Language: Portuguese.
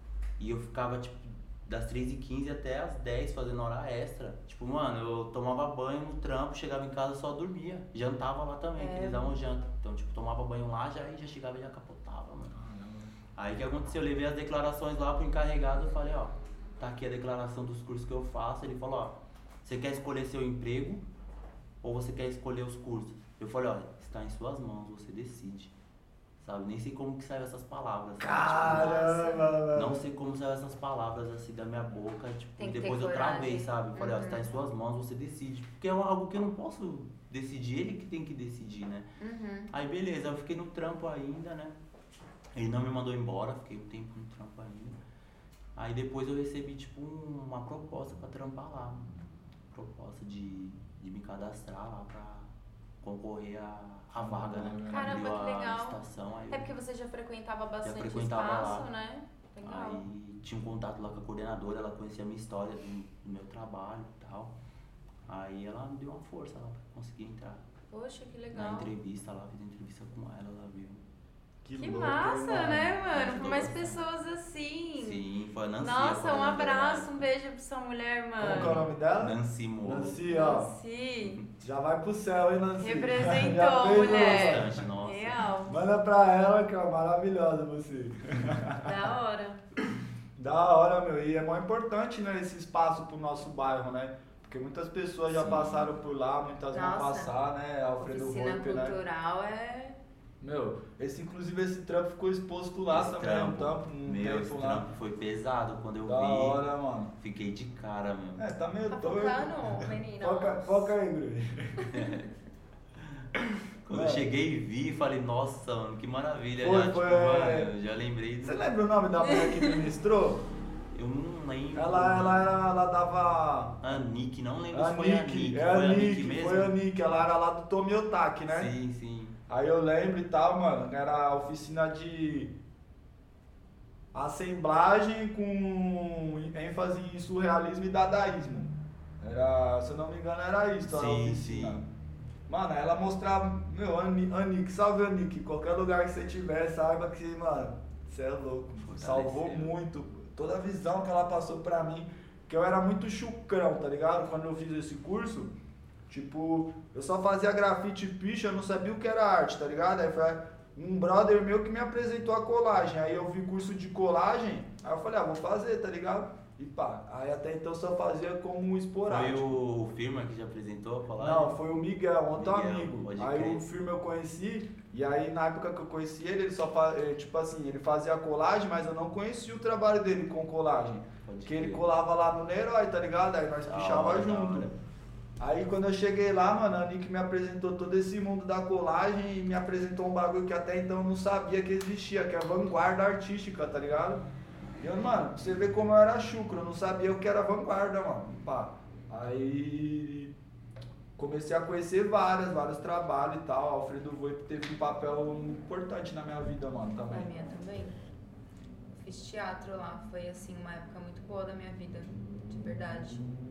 E eu ficava tipo das 3 e 15 até as 10 fazendo hora extra. Tipo, mano, eu tomava banho no trampo, chegava em casa só dormia. Jantava lá também, que eles davam janta. Então, tipo, tomava banho lá já e já chegava e já capotava, mano. Aí o que aconteceu? Eu levei as declarações lá pro encarregado e falei, ó, tá aqui a declaração dos cursos que eu faço. Ele falou, ó, você quer escolher seu emprego ou você quer escolher os cursos? Eu falei, olha, está em suas mãos, você decide. Sabe? Nem sei como que saiu essas palavras. sabe? Caramba, Tipo, mano. não sei como saiu essas palavras assim da minha boca. Tipo, Tem que depois ter eu coragem. travei, sabe? Eu falei, ó, Uhum. está em suas mãos, você decide. Porque é algo que eu não posso decidir, ele que tem que decidir, né? Uhum. Aí beleza, eu fiquei no trampo ainda, né? Ele não me mandou embora, fiquei um tempo no trampo ainda. Aí depois eu recebi tipo um- uma proposta pra trampar lá. Proposta de, de me cadastrar lá pra concorrer à à vaga, né? Caramba, Abriu que legal. a estação, aí, É porque você já frequentava bastante frequentava espaço, lá. né? Legal. aí tinha um contato lá com a coordenadora, ela conhecia a minha história, do, do meu trabalho e tal. Aí ela me deu uma força lá pra conseguir entrar. Poxa, que Na legal. entrevista lá, fiz entrevista com ela, ela viu. Que massa, mano. né, mano? Ajudou Por mais bastante. pessoas assim. Sim, foi a Nancy. a Nossa, um coordenadora lá. abraço, um beijo pra sua mulher, Como que é o mano. nome dela? Nancy Moura. Nancy, ó. Nancy. Já vai pro céu, hein, Nancy? Representou, Já fez mulher. Bastante, nossa. uma. Real. Manda pra ela que é maravilhosa você. Da hora. Da hora, meu. E é mó importante, né, esse espaço pro nosso bairro, né? Porque muitas pessoas já Sim. passaram por lá, muitas vão Nossa. passar, né? Alfredo Oficina Volpe, né? cultural é. Meu, esse, inclusive esse trampo ficou exposto lá Esse também, um trampo, um meu, esse tempo lá. trampo foi pesado. Quando eu Da vi, hora, mano. fiquei de cara, meu. É, tá meio Tá doido. focando, menina. Foca, foca aí, Gru. Quando É. eu cheguei e vi, falei, nossa, mano, que maravilha. Foi, já, tipo, foi. é. mano, eu já lembrei do... Você lembra o nome da mulher que ministrou? Eu não lembro. Ela, ela, era- ela dava. A Nick, não lembro A se foi a Nick. Nick, é foi a a Nick Nick, mesmo? foi a Nick, ela era lá do Tomiotaki, né? Sim, sim. Aí eu lembro e tal, mano, era a oficina de assemblagem com ênfase em surrealismo e dadaísmo. Era, se eu não me engano, era isso. a Sim, oficina. sim. Mano, ela mostrava, meu, Ani- Anik, salve Anik, qualquer lugar que você tiver, saiba que, mano, você é louco. Salvou Fortaleceu. muito. Toda a visão que ela passou pra mim, que eu era muito chucrão, tá ligado? Quando eu fiz esse curso, tipo, eu só fazia grafite e picha, eu não sabia o que era arte, tá ligado? Aí foi um brother meu que me apresentou a colagem. Aí eu vi curso de colagem, aí eu falei, ah, vou fazer, tá ligado? E E pá, aí até então só fazia como um Foi esporádico. o Firma que já apresentou a palavra? Não, foi o Miguel, outro Miguel, amigo. pode Aí crer. o filme eu conheci, e aí na época que eu conheci ele, ele só fa... eh, tipo assim, ele fazia colagem, mas eu não conhecia o trabalho dele com colagem. Pode Porque ele crer. colava lá no Leroy, tá ligado? Aí nós Da pichava hora, da junto. hora. Aí quando eu cheguei lá, mano, a Nick me apresentou todo esse mundo da colagem e me apresentou um bagulho que até então eu não sabia que existia, que é a vanguarda artística, tá ligado? E eu, mano, pra você ver como eu era chucro, eu não sabia o que era vanguarda, mano. Pá. Aí comecei a conhecer várias, vários trabalhos e tal. Alfredo Voip teve um papel muito importante na minha vida, mano, Na também. é minha também. Fiz teatro lá, foi assim uma época muito boa da minha vida, de verdade.